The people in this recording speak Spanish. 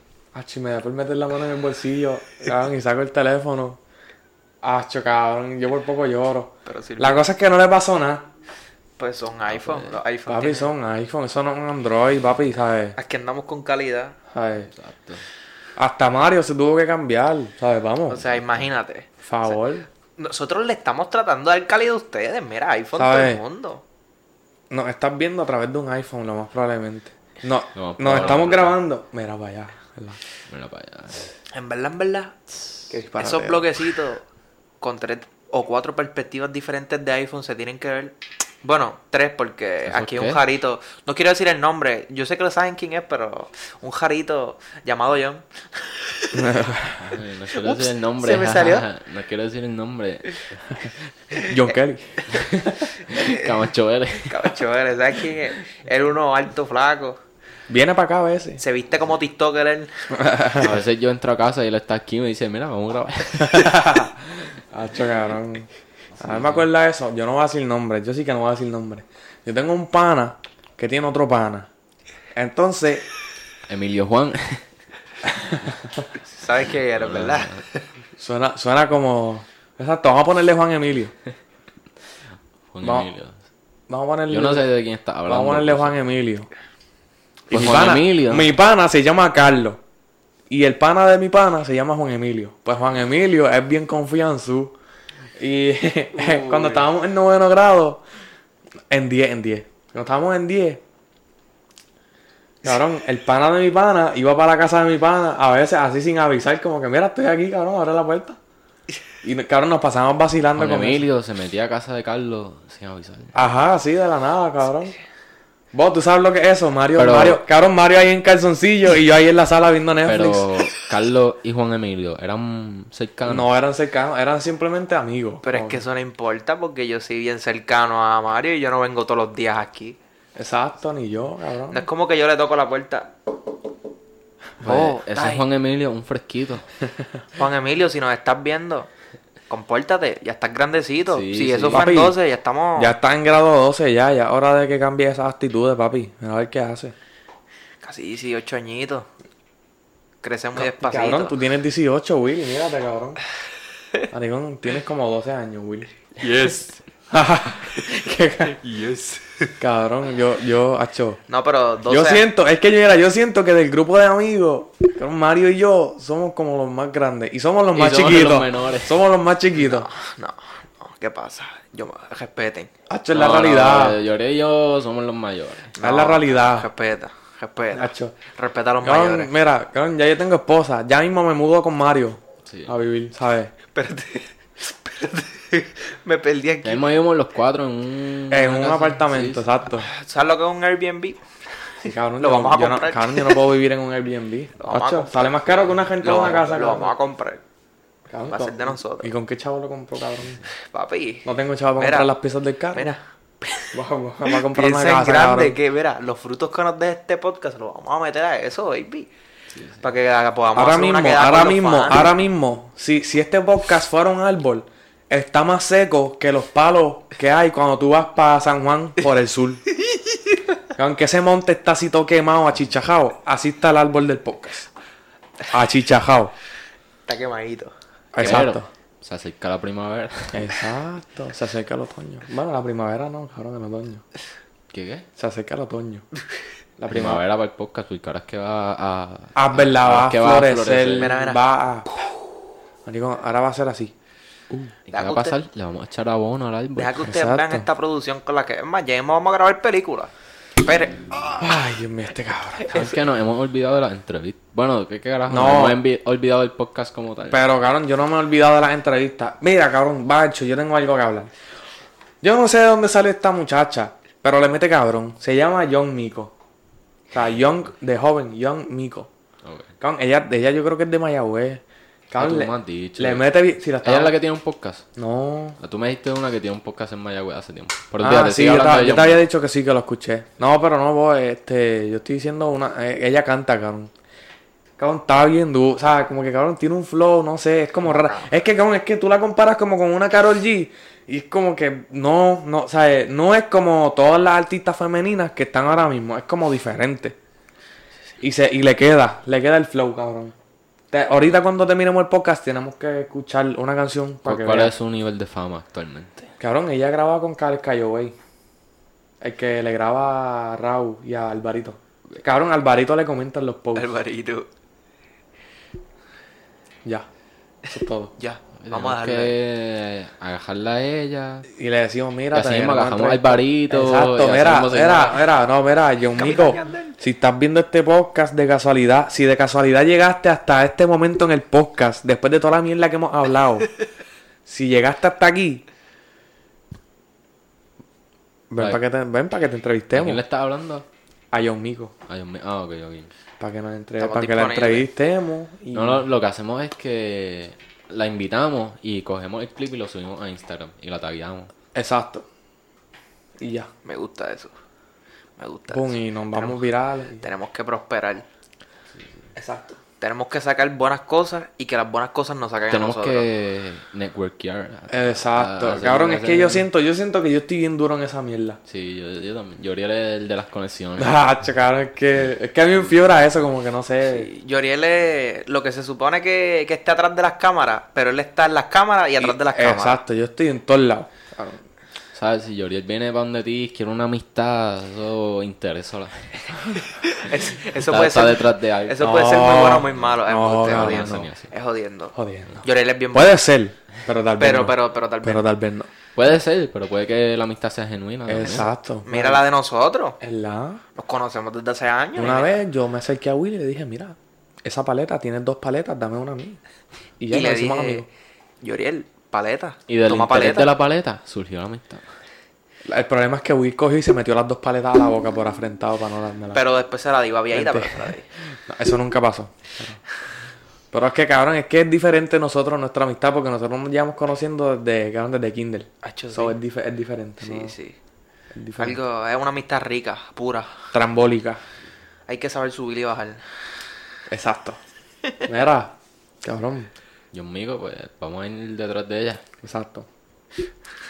Achi, me da por meter la mano en el bolsillo. Cabrón, y saco el teléfono. Acho, cabrón, yo por poco lloro. Pero sirve. La cosa es que no le pasó nada. Pues son iPhone. Los iPhone. Papi, tienen- son iPhone, eso no es un Android, papi, ¿sabes? Aquí andamos con calidad. ¿Sabes? Exacto. Hasta Mario se tuvo que cambiar, ¿sabes? Vamos, O sea, imagínate. favor. Nosotros le estamos tratando de dar calidad a ustedes. Mira, iPhone ¿Sabes? todo el mundo. Nos estás viendo a través de un iPhone, lo más probablemente. No, Lo más nos probable. estamos grabando. Mira, para allá, ¿verdad? Mira para allá. En verdad, en verdad. Qué disparatero. eh. Esos bloquecitos con tres o cuatro perspectivas diferentes de iPhone se tienen que ver. Bueno, tres porque ¿Esos aquí un qué? jarito. No quiero decir el nombre. Yo sé que lo saben quién es, pero un jarito llamado John. Ay, no quiero Ups, decir el nombre. se me salió. no quiero decir el nombre. John Kelly. Camacho Vélez. Cacho, eres, ¿sabes quién es? Era uno alto, flaco. Viene para acá a veces. Se viste como TikToker él. A veces yo entro a casa y él está aquí y me dice, mira, vamos a grabar. Hacho, cabrón. A ver, me acuerdo de eso. Yo no voy a decir nombres. Yo sí que no voy a decir nombres. Yo tengo un pana que tiene otro pana. Entonces, Emilio Juan. ¿Sabes quién eres, verdad? suena, suena como. Exacto, vamos a ponerle Juan Emilio. Juan No. Emilio. Vamos a ponerle. Yo no sé de quién está hablando. vamos a ponerle Juan Emilio. Pues Juan Emilio. Mi pana se llama Carlos. Y el pana de mi pana se llama Juan Emilio. Pues Juan Emilio es bien confianzú. Y eh, cuando estábamos en noveno grado, en 10, en 10. Cuando estábamos en 10, cabrón, el pana de mi pana iba para la casa de mi pana, a veces así sin avisar, como que mira, estoy aquí, cabrón, abre la puerta. Y cabrón, nos pasábamos vacilando Juan con eso. Emilio se metía a casa de Carlos sin avisar. Ajá, sí, de la nada, cabrón. Vos, tú sabes lo que es eso, Mario, Pero- Mario, cabrón, Mario ahí en calzoncillo y yo ahí en la sala viendo Netflix. Pero Carlos y Juan Emilio eran cercanos. No eran cercanos, eran simplemente amigos. Pero es que eso no importa porque yo soy bien cercano a Mario y yo no vengo todos los días aquí. Exacto, ni yo, cabrón. No es como que yo le toco la puerta. Pues, Oh, ese ay. Juan Emilio, un fresquito. Juan Emilio, si nos estás viendo, compórtate, ya estás grandecito. Sí, si sí. eso fue Papi, en 12, ya estamos. Ya está en grado 12 ya, ya es hora de que cambie esas actitudes, papi. Mira a ver qué hace. Casi 18 añitos. Crece muy despacito. Cabrón, tú tienes 18, Willy, mírate, cabrón. Arigón, tienes como 12 años, Willy. Yes. Qué ca- cabrón, yo, yo, acho. No, pero 12. Yo siento, es que yo mira, yo siento que del grupo de amigos, con Mario y yo somos como los más grandes y somos los Y más somos chiquitos. los menores. Somos los más chiquitos. No, no, ¿qué pasa? Yo respeten. Hacho, es la realidad. Lloré y yo somos los mayores. Es la No, realidad. Respeta, respeta. Nacho. Respeta a los Cabrón, mayores. mira, cabrón, ya yo tengo esposa. Ya mismo me mudo con Mario Sí. a vivir, ¿sabes? Espérate, espérate. Me perdí Ya aquí. mismo vivimos los cuatro en Mm, un... En un una casa. Sí, apartamento, exacto. ¿Sabes lo que es un Airbnb? Sí, cabrón, Lo yo- vamos a yo no- comprar. cabrón, yo no puedo vivir en un Airbnb. Lo vamos a Hacho, comprar. sale más caro que una gente en Lo, una casa. lo cabrón. vamos a comprar. Cabrón, va a ser de ¿cómo? nosotros. ¿Y con qué chavo lo compró, cabrón? Papi. No tengo chavo para Mira, comprar las piezas del carro. Mira. Vamos, vamos a comprar una Piensa casa, en grande cabrón. que, mira, los frutos que nos dé este podcast los vamos a meter a eso, baby. Para que haga- podamos Ahora hacer una mismo, quedada ahora con los mismo, fans. ahora mismo, si, si este podcast fuera un árbol, está más seco que los palos que hay cuando tú vas para San Juan por el sur. Aunque ese monte está así todo quemado, achichajado, así está el árbol del podcast. Achichajado. Está quemadito. pero Pues, Exacto. Se acerca la primavera. Exacto. Se acerca el otoño. Bueno, la primavera no, cabrón, el otoño. ¿Qué qué? Se acerca el otoño. La La primavera. primavera para el podcast, tu cara es que va a... Ah, es verdad, va a que va a florecer. florecer. Mira, mira. Va a... Maricón, ahora va a ser así. ¿Y qué Deja va a que usted- pasar? Le vamos a echar abono al árbol. Deja que ustedes Exacto. vean esta producción con la que. Es más, ya mismo vamos a grabar películas. Pérez. Ay, Dios mío, este cabrón. Es que nos hemos olvidado de las entrevistas. Bueno, ¿qué, qué carajo? No. Nos hemos envi- olvidado del podcast como tal. Pero, cabrón, yo no me he olvidado de las entrevistas. Mira, cabrón, Bacho, yo tengo algo que hablar. Yo no sé de dónde sale esta muchacha, pero le mete cabrón. Se llama Young Miko. O sea, Young, de joven, Young Miko. Ok. Cabrón, ella, ella yo creo que es de Mayagüez. Ah, tú Cabrón, le, me has dicho. le mete... bi- Si Ella la estaba- es la que tiene un podcast. No. Ah, Tú me dijiste una que tiene un podcast en Mayagüez hace tiempo. Pero Ah, olvídate, sí, sigue yo, hablando te, de yo te John. había dicho que sí, que lo escuché. No, pero no, vos, este, yo estoy diciendo una... eh, ella canta, cabrón. Cabrón, está bien duro. O sea, como que cabrón tiene un flow, no sé, es como rara. Es que, cabrón, es que tú la comparas como con una Carol G. Y es como que no, no, o sea, eh, no es como todas las artistas femeninas que están ahora mismo, es como diferente. Y, se, y le queda, le queda el flow, cabrón. Te- ahorita cuando terminemos el podcast tenemos que escuchar una canción para que ¿Cuál veas. es su nivel de fama actualmente? Cabrón, ella graba con Carl Cayo, güey. El que le graba a Raúl y a Alvarito. Cabrón, Alvarito le comentan los posts. Alvarito. Ya. Eso es todo. Ya, vamos a Tenemos darle. que agajarla a ella. Y le decimos, mira, Y así te mismo grabamos agajamos a Alvarito, entrevista. y Exacto, así mira, eh, mismo se mira, graba. mira, no, mira, John Capitán Mico, Yandel. si estás viendo este podcast de casualidad, si de casualidad llegaste hasta este momento en el podcast, después de toda la mierda que hemos hablado, si llegaste hasta aquí, ven Ay. para que te, ven pa' que te ¿A quién le entrevistemos estás hablando? a John Mico. Ay, Dios mío. Ah, ok, ok. Para que, nos entre- Estamos para que la disponibles. entrevistemos. Y... No, no, lo que hacemos es que la invitamos y cogemos el clip y lo subimos a Instagram y la tagueamos. Exacto. Y ya. Me gusta eso. Me gusta Pum, eso. y nos vamos virales. y- Tenemos que prosperar. Exacto. Tenemos que sacar buenas cosas y que las buenas cosas nos saquen Tenemos a nosotros. que networkear. Exacto. Ah, hacer- Cabrón, es que hacer- yo siento, yo siento que yo estoy bien duro en esa mierda. Sí, yo, yo también. Yo haría el de las conexiones. Ah, cabrón, es que, es que a mí me fiebra eso, como que no sé. Sí, Yoriel es eh, lo que se supone que, que está atrás de las cámaras, pero él está en las cámaras y atrás de las cámaras. Exacto, yo estoy en todos lados. Cabrón. ¿Sabes? Si Yoriel viene para donde ti, quiere una amistad, eso interesa. Es- eso Está- puede está ser, detrás de algo. Eso puede ser muy No, bueno o muy malo. Es, no, jodiendo, no, no, jodiendo, no. es jodiendo. Jodiendo. Yoriel es bien Puede ser, pero tal vez Pero, no. pero, pero tal vez Pero no. tal vez no. Puede ser, pero puede que la amistad sea genuina. también. Exacto. Mira la de nosotros. Es la... Nos conocemos desde hace años. Una y- vez yo me acerqué a Willy y le dije, mira, esa paleta tiene dos paletas, dame una a mí. Y Y, ya nos le hicimos dije, amigos. Yoriel, paleta. Y del Toma interés paleta. de la paleta surgió la amistad. El problema es que Will cogió y se metió las dos paletas a la boca por afrentado para no dármela. Pero después se la di babiadita, Vente. pero se la di. No, eso nunca pasó. Pero... pero es que, cabrón, es que es diferente nosotros, nuestra amistad, porque nosotros nos llevamos conociendo desde, cabrón, desde Kindle. Hacho, So, sí. es, dife- es diferente, Ah, Sí, ¿no? sí. Es diferente. Algo, es una amistad rica, pura. Trambólica. Hay que saber subir y bajar. Exacto. Mira, cabrón. Yo conmigo, pues vamos a ir detrás de ella. Exacto.